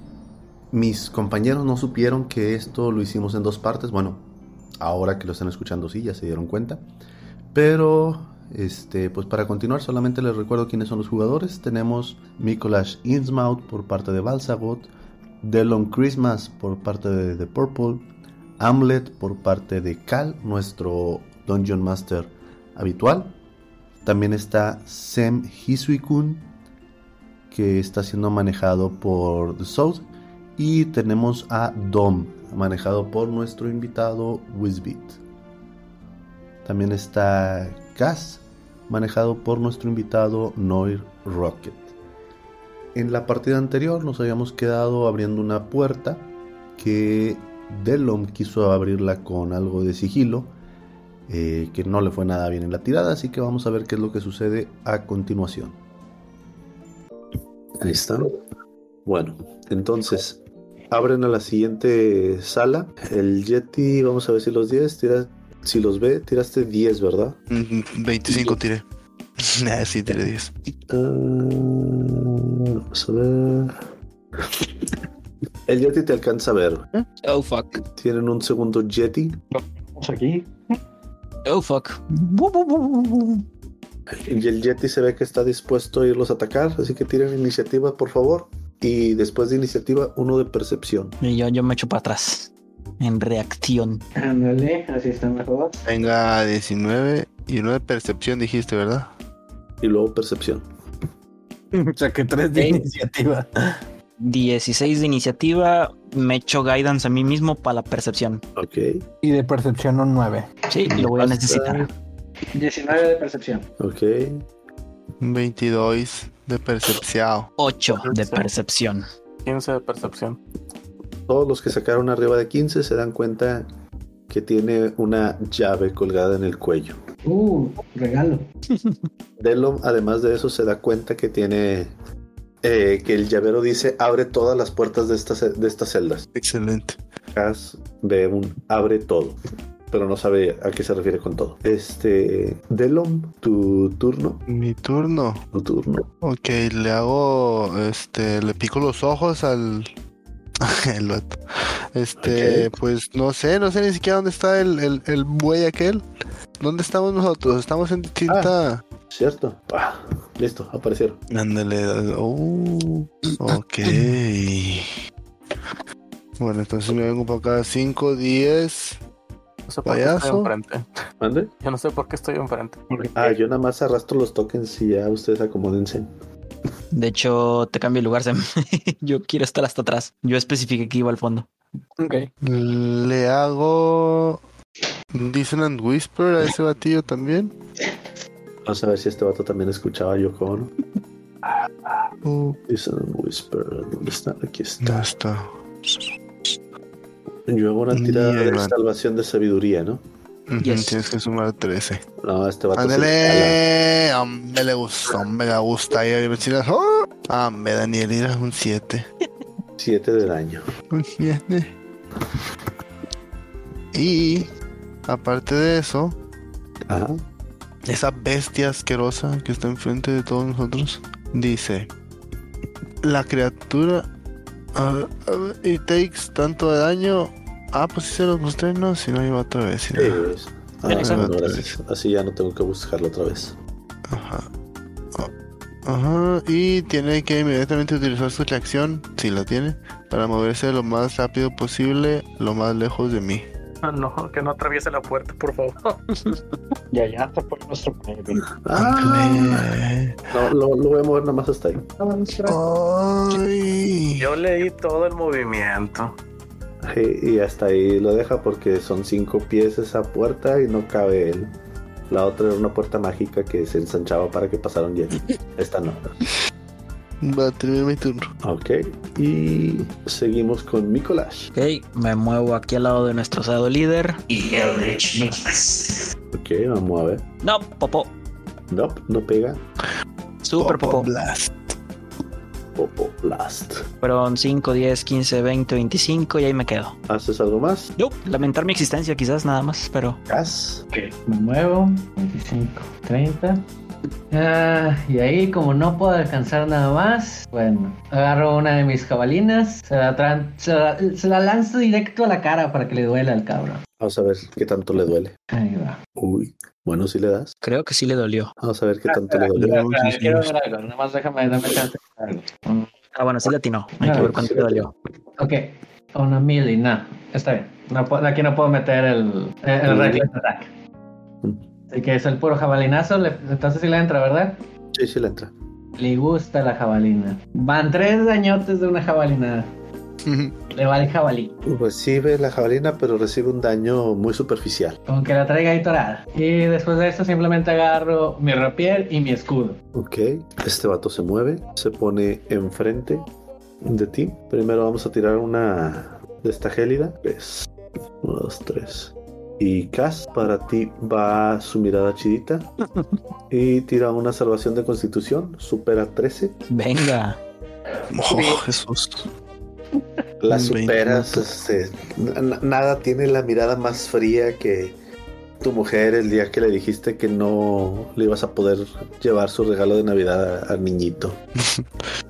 Mis compañeros no supieron que esto lo hicimos en dos partes. Bueno, ahora que lo están escuchando sí, ya se dieron cuenta. Pero, este, pues para continuar solamente les recuerdo quiénes son los jugadores. Tenemos Mikolash Innsmouth por parte de Balsagot, Delon Christmas por parte de The Purple, Hamlet por parte de Cal, nuestro Dungeon Master habitual. También está Sem Hisuikun, que está siendo manejado por The South. Y tenemos a Dom, manejado por nuestro invitado Wizbit. También está Cass, manejado por nuestro invitado Noir Rocket. En la partida anterior nos habíamos quedado abriendo una puerta que Delom quiso abrirla con algo de sigilo, eh, que no le fue nada bien en la tirada, así que vamos a ver qué es lo que sucede a continuación. Ahí está. Bueno, entonces abren a la siguiente sala. El Yeti, vamos a ver si los 10, tira- si los ve, tiraste 10, ¿verdad? Mm, 25 tiré. Nah, sí, tiré 10. Ah, vamos a ver. El Yeti te alcanza a ver. Oh fuck. Tienen un segundo Yeti. Estamos aquí. Oh fuck. Y el Yeti se ve que está dispuesto a irlos a atacar, así que tiren iniciativa, por favor. Y después de iniciativa, uno de percepción. Y yo, yo me echo para atrás. En reacción. Ándale, así está mejor. Venga, 19 y uno de percepción dijiste, ¿verdad? Y luego percepción. O sea, que tres de Ey. iniciativa. 16 de iniciativa. Me echo guidance a mí mismo para la percepción. Ok. Y de percepción un 9. Sí, lo voy a Hasta- necesitar. 19 de percepción. Ok. 22 de percepción. 8 de percepción. 15 de percepción. Todos los que sacaron arriba de 15 se dan cuenta que tiene una llave colgada en el cuello. Uh, regalo. Delom, además de eso, se da cuenta que tiene. eh, que el llavero dice abre todas las puertas de estas, de estas celdas. Excelente. Cas ve un abre todo, pero no sabe a qué se refiere con todo. Este. Delom, tu turno. Mi turno. Tu turno. Ok, le hago. Este, le pico los ojos al. el vato. Este, pues no sé, no sé ni siquiera dónde está el, el, el buey aquel. ¿Dónde estamos nosotros? Estamos en distinta. ¿Cierto? Ah, listo, aparecieron. Ándale, dale. oh, ok. Bueno, entonces me vengo para acá 5, 10. No sé por qué Payaso. estoy enfrente. ¿Mande? Yo no sé por qué estoy enfrente. Eh. Ah, yo nada más arrastro los tokens y ya ustedes acomódense. De hecho, te cambio el lugar, Sam. yo quiero estar hasta atrás. Yo especifiqué que iba al fondo. Ok. Le hago Dissonant Whisper a ese batillo también. Vamos a ver si este vato también escuchaba yo con. Oh, Dice Whisper. ¿Dónde está? Aquí está. ya está. Mm. Yo hago una tirada de Mierda. salvación de sabiduría, ¿no? Ujú, Yes. Tienes que sumar 13. No, este vato. se le Ándale, hombre, le gusta, hombre, le gusta. Y ahí me tiras, oh, hombre, Daniel, era un 7. cala. Siete de daño. Un 7. Y aparte de eso, Ajá. esa bestia asquerosa que está enfrente de todos nosotros, dice: La criatura a ver, a ver, y takes tanto de daño. Ah, pues si se los mostré, no, si no iba otra vez. si no. Sí, pues. Ah, Exacto. no, gracias. Así ya no tengo que buscarlo otra vez. Ajá. Ah, Ajá. Y tiene que inmediatamente utilizar su reacción, si la tiene, para moverse lo más rápido posible, lo más lejos de mí. Ah, No, que no atraviese la puerta, por favor. Ya, ya, hasta por nuestro planeta. Ah, Ándale. no, lo, lo voy a mover nada más hasta ahí. Ay. Yo leí todo el movimiento. Sí, y hasta ahí lo deja porque son cinco pies esa puerta y no cabe él. La otra era una puerta mágica que se ensanchaba para que pasara un jet. Esta no. Va a terminar mi turno. Ok. Y seguimos con Mikolash. Ok, me muevo aquí al lado de nuestro sado líder. Y Ok, vamos a ver. No, popó. Nope, no pega. Super popó. Blast. Popo Oh, Blast. Fueron 5, 10, 15, 20, 25 y ahí me quedo. ¿Haces algo más? Yo, lamentar mi existencia quizás nada más, pero Gas. Me muevo. 25, 30. Ah, y ahí, como no puedo alcanzar nada más, bueno, agarro una de mis jabalinas, se la, tran- se la- se la lanzo directo a la cara para que le duela al cabrón. Vamos a ver qué tanto le duele. Ahí va. Uy, bueno, si le das. creo que sí le dolió. Vamos a ver qué tanto le duele. Espera, no, espera, sí, quiero sí. ver algo, nada más déjame dame chance de ver algo. Mm, Ah, bueno, sí le atinó. Hay que Ah, ver cuánto sí le le dolió. Ok, una melee, nah, está bien. No puedo- aquí no puedo meter el, el, el reckless attack. Así que es el puro jabalinazo, le- entonces sí le entra, ¿verdad? Sí, sí le entra. Le gusta la jabalina. Van tres dañotes de una jabalina. Le va el jabalí. Recibe Pues la jabalina, pero recibe un daño muy superficial. Con que la traiga ahí torada. Y después de eso simplemente agarro mi rapier y mi escudo. Ok, este vato se mueve, se pone enfrente de ti. Primero vamos a tirar una de esta gélida. Tres. Uno, dos, tres. Y Cass, para ti va su mirada chidita. Y tira una salvación de constitución, supera 13. Venga. Oh, Jesús. La Un superas. 20. este, na- na- nada tiene la mirada más fría que tu mujer el día que le dijiste que no le ibas a poder llevar su regalo de Navidad a- al niñito.